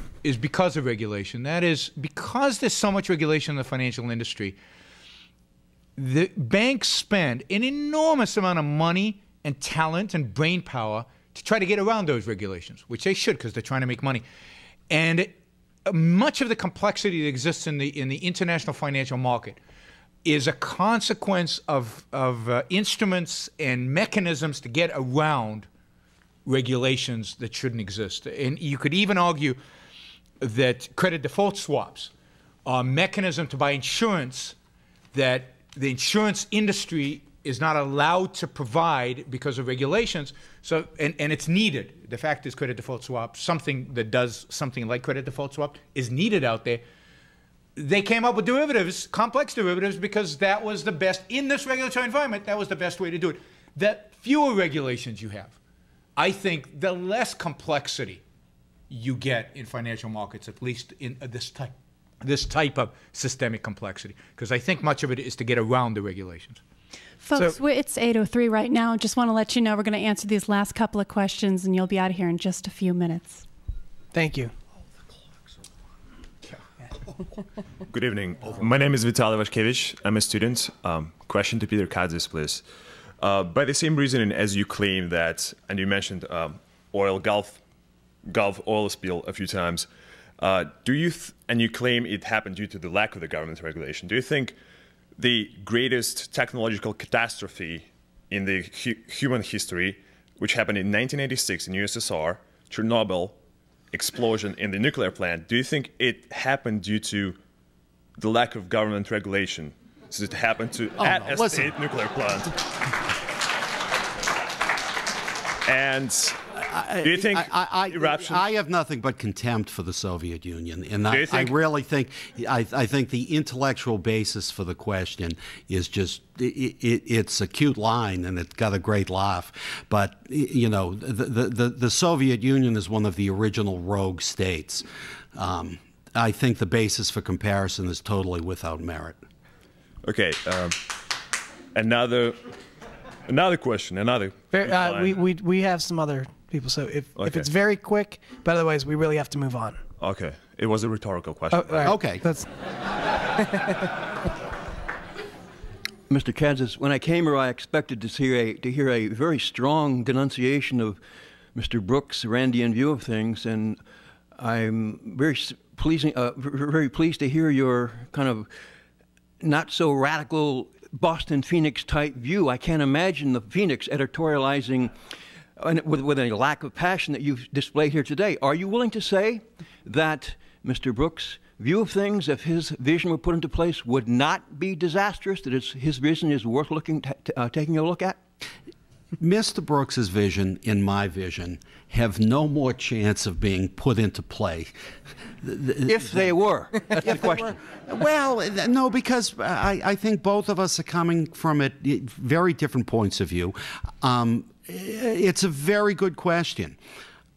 is because of regulation. That is, because there's so much regulation in the financial industry, the banks spend an enormous amount of money and talent and brain power to try to get around those regulations, which they should because they're trying to make money. And much of the complexity that exists in the in the international financial market is a consequence of of uh, instruments and mechanisms to get around regulations that shouldn't exist. And you could even argue that credit default swaps are a mechanism to buy insurance that the insurance industry is not allowed to provide because of regulations. So, and, and it's needed. The fact is, credit default swap, something that does something like credit default swap, is needed out there. They came up with derivatives, complex derivatives, because that was the best in this regulatory environment. That was the best way to do it. The fewer regulations you have, I think, the less complexity you get in financial markets, at least in uh, this type, this type of systemic complexity, because I think much of it is to get around the regulations. Folks, we- it's 8.03 right now. Just want to let you know we're going to answer these last couple of questions, and you'll be out of here in just a few minutes. Thank you. Good evening. My name is Vitaly Vashkevich. I'm a student. Um, question to Peter Kadzis, please. Uh, by the same reasoning as you claim that, and you mentioned um, oil Gulf, Gulf oil spill a few times, uh, do you th- and you claim it happened due to the lack of the government regulation? Do you think the greatest technological catastrophe in the hu- human history, which happened in 1986 in USSR, Chernobyl, explosion in the nuclear plant, do you think it happened due to the lack of government regulation? Does it happen to Oh, at no, a listen. state nuclear plant? And do you think I, I, I, eruption? I have nothing but contempt for the Soviet Union, and I, I really think I, I think the intellectual basis for the question is just it, it, it's a cute line and it's got a great laugh, but you know the, the the the Soviet Union is one of the original rogue states. Um, I think the basis for comparison is totally without merit. Okay. Um, another another question. Another. Very, uh, we, we, we have some other people, so if, if it's very quick, but otherwise we really have to move on. Okay. It was a rhetorical question. Oh, all right. Okay. That's, Mr. Kadzis, when I came here, I expected to hear a to hear a very strong denunciation of Mr. Brooks' Randian view of things, and I'm very pleasing, uh, very pleased to hear your kind of not so radical Boston Phoenix type view. I can't imagine the Phoenix editorializing and with, with a lack of passion that you've displayed here today. Are you willing to say that Mr. Brooks' view of things, if his vision were put into place, would not be disastrous? That his vision is worth looking, uh, taking a look at? Mr. Brooks's vision and my vision have no more chance of being put into play. If they were, that's the question. Well, no, because I, I think both of us are coming from it very different points of view. Um, it's a very good question.